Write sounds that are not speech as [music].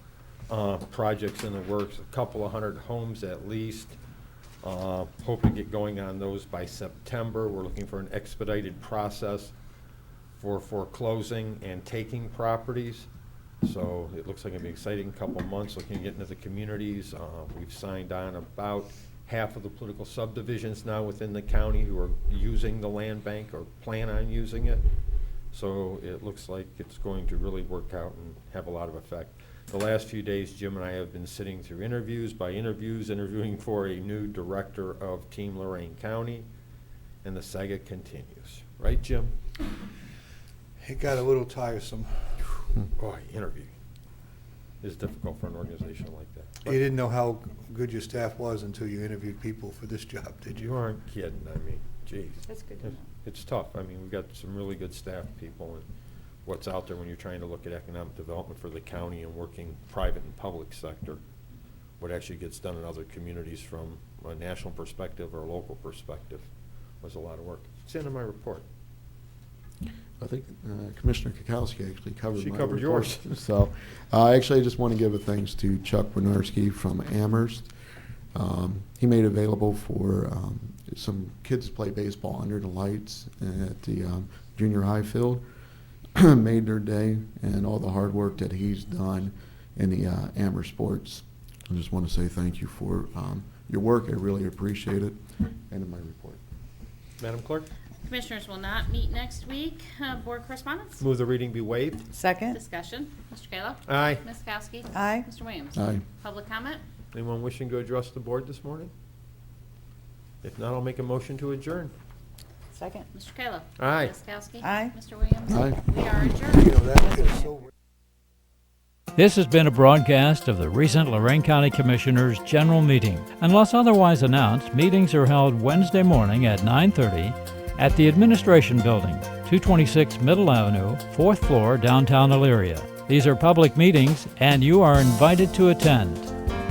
uh, projects in the works, a couple of hundred homes at least. Uh, Hope to get going on those by September. We're looking for an expedited process for foreclosing and taking properties. So it looks like it'll be an exciting couple of months, looking at getting into the communities. Uh, We've signed on about half of the political subdivisions now within the county who are using the land bank or plan on using it. So it looks like it's going to really work out and have a lot of effect. The last few days, Jim and I have been sitting through interviews by interviews, interviewing for a new director of Team Lorraine County, and the saga continues. Right, Jim? It got a little tiresome. Boy, interview is difficult for an organization like that. You didn't know how good your staff was until you interviewed people for this job, did You you? aren't kidding, I mean, geez. That's good to It's- know. It's tough. I mean, we've got some really good staff people, and what's out there when you're trying to look at economic development for the county and working private and public sector, what actually gets done in other communities from a national perspective or a local perspective was a lot of work. It's in my report. I think uh, Commissioner Kukowski actually covered She my covered report. yours. [laughs] So, uh, actually, I just want to give a thanks to Chuck Winarski from Amherst. Um, He made available for um, some kids to play baseball under the lights at the um, junior high field. [clears throat] Made their day and all the hard work that he's done in the uh, Amherst sports. I just want to say thank you for um, your work. I really appreciate it. End of my report. Madam Clerk, Commissioners will not meet next week. Uh, Board correspondence? move the reading be waived. Second? Discussion. Mr. Kayla? Aye. Ms. Kowski? Aye. Mr. Williams? Aye. Public comment? Anyone wishing to address the board this morning? If not, I'll make a motion to adjourn. Second? Mr. Kayla? Aye. Ms. Kowski? Aye. Mr. Williams? Aye. We are adjourned. You know, that is so. This has been a broadcast of the recent Lorraine County Commissioners' General Meeting. Unless otherwise announced, meetings are held Wednesday morning at 9:30 at the Administration Building, 226 Middle Avenue, 4th floor, downtown Elyria. These are public meetings and you are invited to attend.